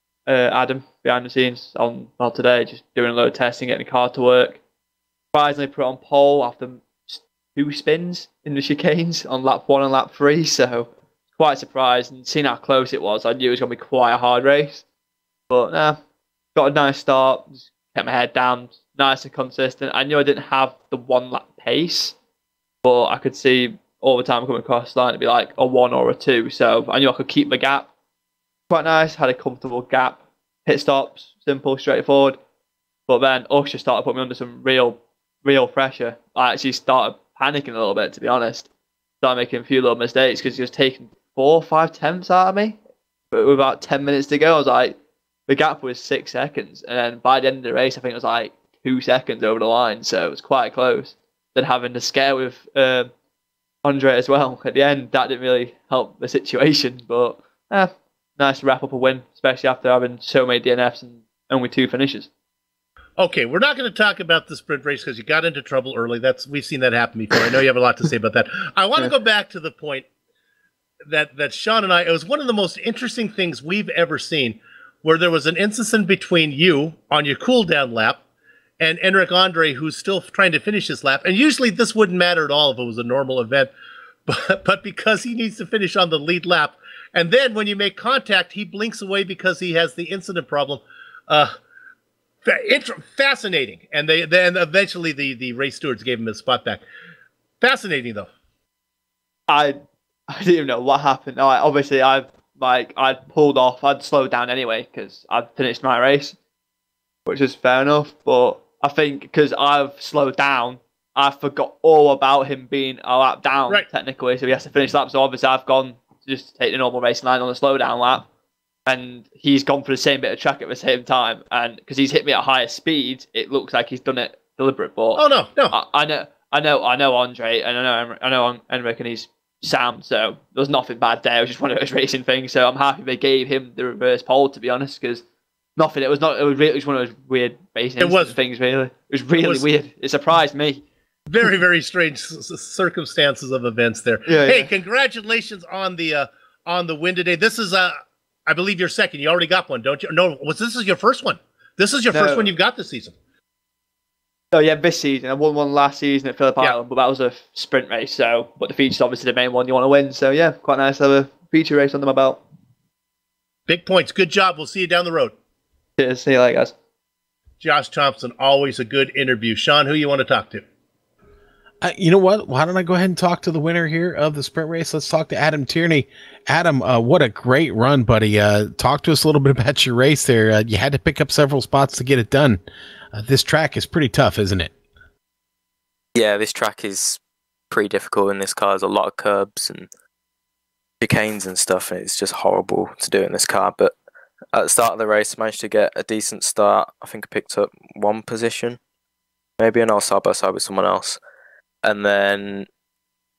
uh, Adam behind the scenes on well today, just doing a load of testing, getting the car to work. Surprisingly, put on pole after two spins in the chicanes on lap one and lap three, so quite surprised and seeing how close it was, I knew it was going to be quite a hard race. But nah, got a nice start. Just kept my head down, nice and consistent. I knew I didn't have the one lap pace, but I could see all the time coming across the line to be like a one or a two. So I knew I could keep the gap. Quite nice, had a comfortable gap. Pit stops, simple, straightforward. But then Usher started putting me under some real, real pressure. I actually started panicking a little bit, to be honest. Started making a few little mistakes because he was taking four or five attempts out of me. But with about 10 minutes to go, I was like, the gap was six seconds, and then by the end of the race, I think it was like two seconds over the line, so it was quite close. Then having the scare with uh, Andre as well at the end, that didn't really help the situation, but eh, nice to wrap up a win, especially after having so many DNFs and only two finishes. Okay, we're not going to talk about the sprint race because you got into trouble early. That's we've seen that happen before. I know you have a lot to say about that. I want to go back to the point that that Sean and I. It was one of the most interesting things we've ever seen where there was an incident between you on your cool down lap and Enric Andre, who's still trying to finish his lap. And usually this wouldn't matter at all if it was a normal event, but, but because he needs to finish on the lead lap. And then when you make contact, he blinks away because he has the incident problem. Uh, fascinating. And they then eventually the, the race stewards gave him his spot back. Fascinating though. I I didn't even know what happened. I, obviously, I've like I'd pulled off, I'd slowed down anyway because I'd finished my race, which is fair enough. But I think because I've slowed down, I forgot all about him being a lap down right. technically, so he has to finish lap. So obviously I've gone to just take the normal racing line on the slow down lap, and he's gone for the same bit of track at the same time. And because he's hit me at higher speed, it looks like he's done it deliberate. But oh no, no, I, I know, I know, I know Andre, and I know, I know Enric, and he's Sam. So there was nothing bad there. It was just one of those racing things. So I'm happy they gave him the reverse pole, to be honest, because nothing. It was not. It was really it was one of those weird racing it was, things. Really, it was really it was, weird. It surprised me. Very very strange circumstances of events there. Yeah, hey, yeah. congratulations on the uh, on the win today. This is uh, I believe your second. You already got one, don't you? No, was this is your first one? This is your no. first one you've got this season. Oh yeah, this season I won one last season at Phillip yeah. Island, but that was a sprint race. So, but the feature's obviously the main one you want to win. So yeah, quite nice to have a feature race under my belt. Big points. Good job. We'll see you down the road. Cheers. See you later, guys. Josh Thompson, always a good interview. Sean, who you want to talk to? Uh, you know what? Why don't I go ahead and talk to the winner here of the sprint race? Let's talk to Adam Tierney. Adam, uh, what a great run, buddy. Uh, talk to us a little bit about your race there. Uh, you had to pick up several spots to get it done. Uh, this track is pretty tough, isn't it? Yeah, this track is pretty difficult in this car. There's a lot of curbs and chicanes and stuff, and it's just horrible to do in this car. But at the start of the race, I managed to get a decent start. I think I picked up one position, maybe, and I was side by side with someone else. And then,